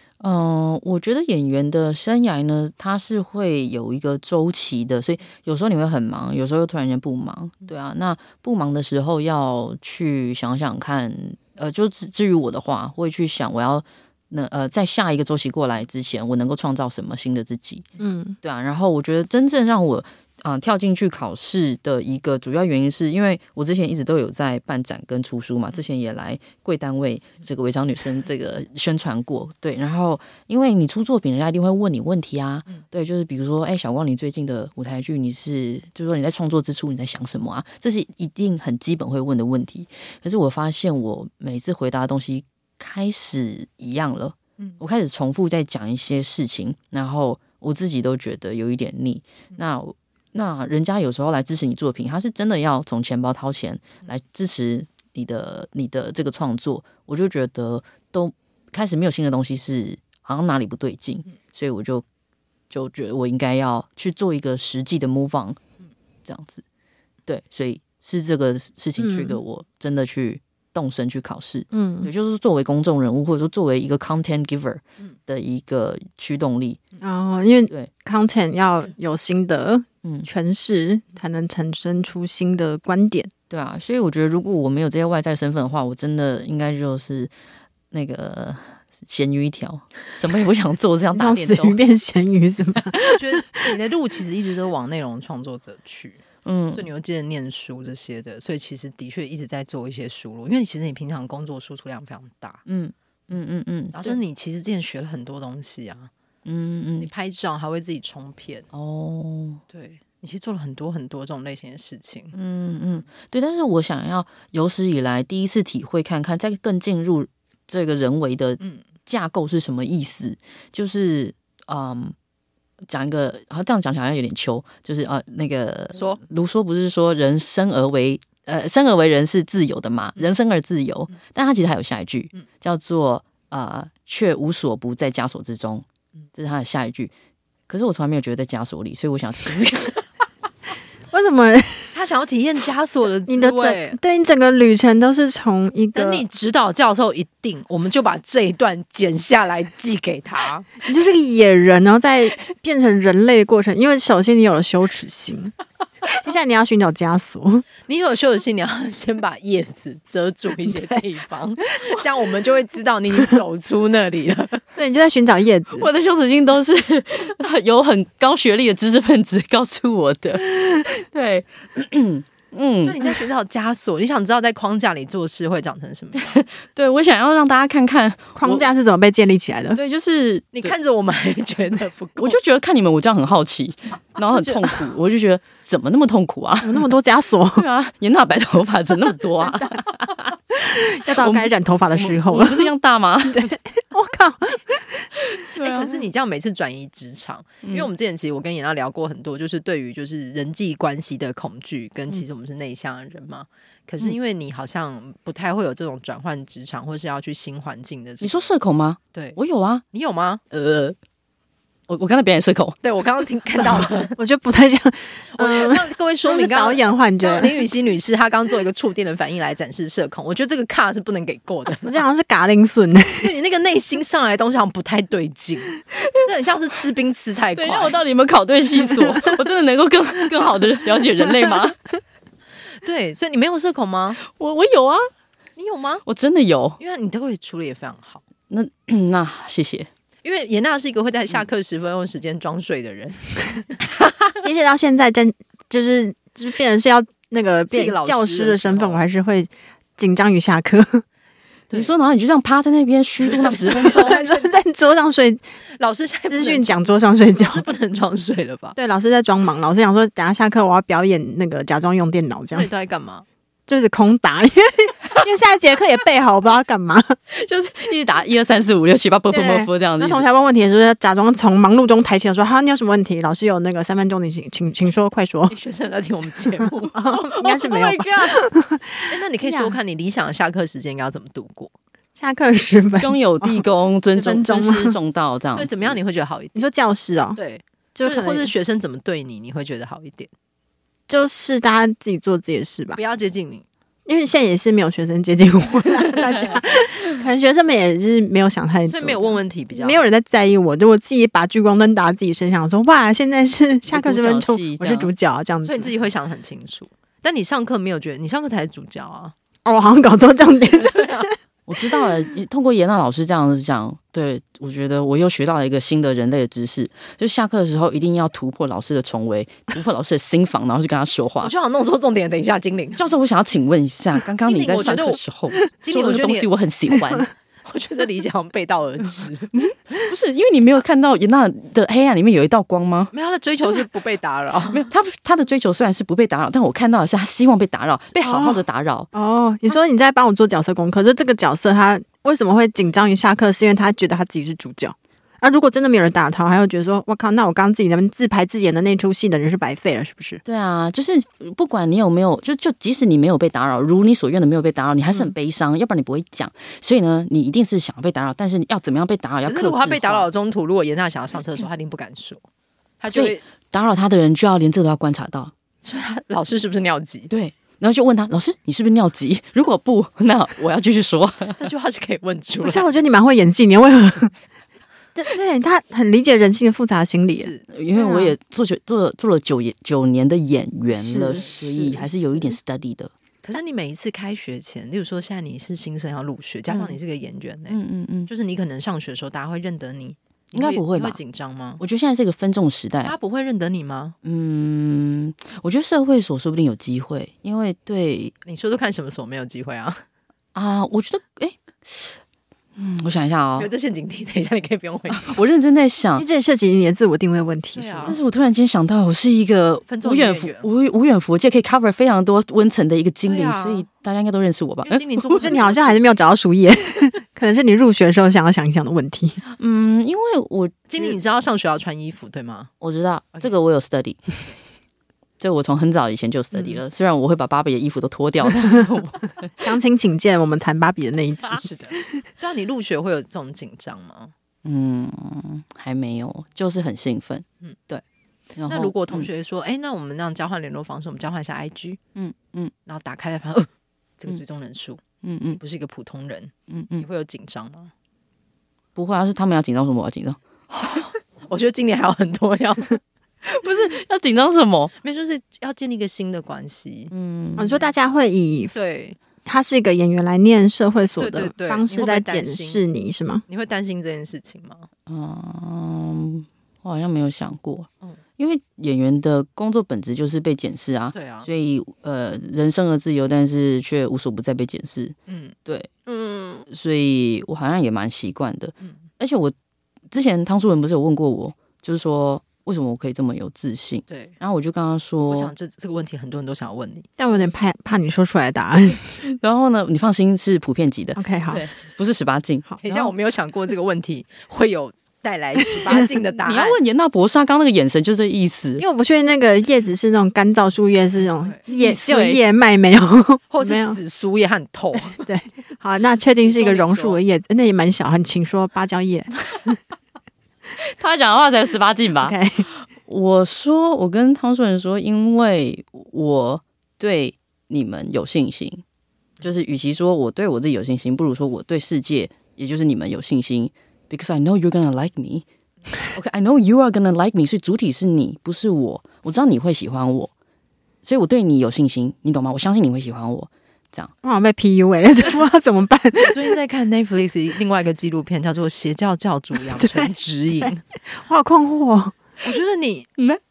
嗯、我觉得演员的生涯呢，它是会有一个周期的，所以有时候你会很忙，有时候又突然间不忙，对啊。那不忙的时候要去想想看，呃，就至至于我的话，会去想我要那呃，在下一个周期过来之前，我能够创造什么新的自己。嗯对啊，然后我觉得真正让我啊、呃跳进去考试的一个主要原因，是因为我之前一直都有在办展跟出书嘛，之前也来贵单位这个违章女生这个宣传过，对，然后因为你出作品，人家一定会问你问题啊，对，就是比如说，哎，小光，你最近的舞台剧，你是就是说你在创作之初你在想什么啊？这是一定很基本会问的问题。可是我发现我每次回答的东西开始一样了，嗯我开始重复在讲一些事情，然后我自己都觉得有一点腻。那我那人家有时候来支持你作品，他是真的要从钱包掏钱来支持你的你的这个创作，我就觉得都开始没有新的东西是好像哪里不对劲，所以我就就觉得我应该要去做一个实际的 move on，这样子。对，所以是这个事情去给嗯我真的去动身去考试。嗯也就是作为公众人物，或者说作为一个 content giver 嗯的一个驱动力。然后因为对 content 要有新的嗯，诠释，才能产生出新的观点。对啊，所以我觉得如果我没有这些外在身份的话，我真的应该就是那个咸鱼一条，什么也不想做，这 样打像电死鱼动。变咸鱼是 吗？我觉得你的路其实一直都往内容创作者去，嗯所以，你又接着念书这些的，所以其实的确一直在做一些输入，因为其实你平常工作输出量非常大，嗯嗯嗯嗯，然后是你其实之前学了很多东西啊，嗯你嗯拍照还会自己冲片，哦，对你其实做了很多很多这种类型的事情，嗯嗯，对。但是我想要有史以来第一次体会看看，再更进入这个人为的嗯，架构是什么意思？就是嗯，讲一个，好像这样讲起来好像有点秋，就是呃，那个说卢梭不是说人生而为呃生而为人是自由的嘛？人生而自由，但他其实还有下一句嗯叫做呃，却无所不在枷锁之中嗯，这是他的下一句。可是我从来没有觉得在枷锁里，所以我想试试看。为什么他想要体验枷锁的你的滋味整对你整个旅程都是从一个等你指导教授一定，我们就把这一段剪下来寄给他。你就是个野人，然后再变成人类的过程，因为首先你有了羞耻 心，接下来你要寻找枷锁， 你有羞耻心，你要先把叶子遮住一些地方，这样我们就会知道你已经走出那里 了。对，你就在寻找叶 子。我的羞耻心都是有很高学历的知识分子告诉我的。对，嗯所以你在寻找枷锁，你想知道在框架里做事会长成什么样？对，我想要让大家看看框架是怎么被建立起来的？对，就是 你，看着我们还觉得不够，我就觉得看你们，我这样很好 奇，然后很痛苦，我就觉得怎么那么痛苦啊？ 有那么多枷锁，对 啊，严大白头发怎么那么多啊？要到该染头发的时候我们了。不是一样大 吗？我靠，对欸啊嗯可，是你这样每次转移职场，因为我们之前其实我跟妍娜聊过很多，就是对于就是人际关系的恐惧，跟其实我们是内向的人嘛。可嗯是因为你好像不太会有这种转换职场或是要去新环境的这个，你说社恐吗？对，我有啊，你有吗？呃，我我刚才表演社恐，对我刚 刚听看到了，我觉得不太像。嗯我向各位说说明 明刚导刚。演幻觉，刚，刚林雨熙女士她刚做一个触电的反应来展示社恐，我觉得这个卡是不能给过的我这好像是嘎铃笋。对你那个内心上来的东西好像不太对劲，这很像是吃冰吃太快等一。下我到底有没有考对系 所？我真的能够更更好的了解人类吗？对，所以你没有社恐吗？ 我我有啊，你有吗？我真的有。因为你都会处理也非常好。那 那谢谢，因为严娜是一个会在下课十分钟的时间装睡的人，即使到现在真就是就是变成是要那个变是一个老师的教师的身时份，候我还是会紧张于下 课，对你说然后你就这样趴在那边虚度那十分钟，说 在桌 上睡，老师现在不资能 讯讲桌上睡觉老。师不能装睡了吧？对，老师在装忙，老师想说等下下课我要表演那个假装用电脑这那你样，都在干嘛？就是空打，因为因为下一节课也备好，我不知道 干嘛。就是一直打一二三四五六七八，啵啵啵啵这样子那。同学问问题的时候，要假装从忙碌中抬起头说：“哈，你有什么问题？老师有那个三分钟，你请请请说，快说。你学生有在听我们节目吗， 应该是没有 Oh my 吧 god，哎那你可以说看你理想的下课时间应该要怎么度过？下课十分。兄有 弟恭，尊重十分钟尊吗师重道这样对，子。怎么样你会觉得好一你点？说教师哦，对，就就是可或能者学生怎么对你，你会觉得好一点？就是大家自己做自己的事吧不，要接近你，因为现在也是没有学生接近我，大家可能学生们也是没有想太多，所以没有问问题比较没有人在在意我，就我自己把聚光灯打自己身上，说哇，现在是下课十分我是主角钟戏，我这是样主角啊，这样子。所以你自己会想得很清楚。但你上课没有觉得，你上课才是主角啊！哦，我好像搞错重点， 我知道了，通过严娜老师这样子讲，对我觉得我又学到了一个新的人类的知识，就下课的时候一定要突破老师的重围，突破老师的心房，然后去跟他说我话。就想弄错重点，等一下，精灵，教授，我想要请问一下，刚刚你在上课的时候经说理，我了觉个得东你西，，我很喜 欢，我觉得理解好像背道而驰。不是因为你没有看到严娜的黑暗里面有一道光吗？没有，他的追求是不被打扰。没有，他他的追求虽然是不被打扰，但我看到的是他希望被打扰，被好好的打扰。哦，你说你在帮我做角色功课，就这个角色他为什么会紧张于下课，是因为他觉得他自己是主角。啊，如果真的没有人打他，还会觉得说，我靠，那我刚刚自己在那边自拍自演的那出戏的人是白费了，是不是？对啊，就是不管你有没有，就就即使你没有被打扰，如你所愿的没有被打扰，你还是嗯很悲伤，要不然你不会讲。所以呢，你一定是想要被打扰，但是你要怎么样被打扰？要可克是制如果化。他被打扰的中途，如果严娜想要上厕所，他一定不敢说，他就所会打扰他的人，就要连这个都要观察到。老师是不是尿急？对。然后就问他老师，你是不是尿急？ 如果不，那我要继续说。 这句话是可以问出不是，啊来。我觉得你蛮会演技，你为何 对对，他很理解人性的复杂心理。是因为我也做久做了做了九年九年的演员了，是所以啊是还是有一点 study 的。可是你每一次开学前，例如说现在你是新生要入学，加上你是个演员呢、嗯嗯嗯，就是你可能上学的时候大家会认得你，你应该不会你吧会紧张吗？我觉得现在是一个分众时代大，家不会认得你吗？嗯，我觉得社会所说不定有机会，因为对你说说看，什么所没有机会啊？啊，我觉得哎、嗯，我想一下哦有，这陷阱题，等一下你可以不用回答。我认真在因想为，这也涉及你的自我定位问题，对是啊吗但是我突然间想到，我是一个分众无远演佛员无无远佛界可以 cover 非常多温层的一个精对灵，啊所以大家应该都认识我吧因？为经理做我过觉很多事情，得你好像还是没有找到 主业，可能是你入学的时候想要想一想的问题。嗯，因为我经理，你知道上学要穿衣服对吗？我知道 OK 这个我有 study，这个我从很早以前就 study 嗯了，虽然我会把芭比的衣服都脱掉，但是我详情请见我们谈芭比的那一集。是的。对啊，你入学会有这种紧张吗？嗯，还没有，就是很兴奋，嗯嗯，对。然那后如果同嗯学说，哎、那我们那样交换联络方式，我们交换一下 IG，嗯嗯然后打开来发现，呃，这个嗯追踪人数，嗯你嗯不是一个普通人，嗯你嗯，会有紧张吗？不会啊，是他们要紧张什么？我要紧 张？我觉得今年还有很多要，要紧张什么？没有，就是要建立一个新的关系。嗯哦我说大家会以对，他是一个演员来念社会所对的对对方式在检你会不会视你，是吗？你会担心这件事情吗？嗯，我好像没有想过，嗯因为演员的工作本质就是被检视啊，对啊，所以呃，人生而自由，但是却无所不在被检视，嗯对，嗯，所以我好像也蛮习惯的，嗯而且我之前汤书文不是有问过我，就是说为什么我可以这么有自信，对。然后我就跟他说我，想这这个问题很多人都想要问你，但我有点怕怕你说出来的答案。然后呢，你放心，是普遍啊级的， OK，好对，不是十八禁。好等一下我没有想过这个问题会有带来十八禁的答案。你要问严娜博士，她刚刚那个眼神就这意思因。为我不确定那个叶子是那种干燥树叶，是那种叶易只有碎叶脉没有， 或 没是有。紫苏也很透，好，那确定是一个你说啊榕树的叶子，那也蛮小。很请说芭蕉叶。她讲的话才十八禁吧 OK，我说，我跟汤顺说，因为我对你们有信心，就是与其说我对我自己有信心，不如说我对世界，也就是你们有信心，because I know you're gonna like me。OK，I、know you are gonna like me，所以主体是你，不是我。我知道你会喜欢我，所以我对你有信心，你懂吗？我相信你会喜欢我。我好像被 PUA 了，这不知道 怎么办。我最近在看 Netflix 另外一个纪录片，叫做《邪教教主养成指引》。我好困惑哦。我觉得你嗯，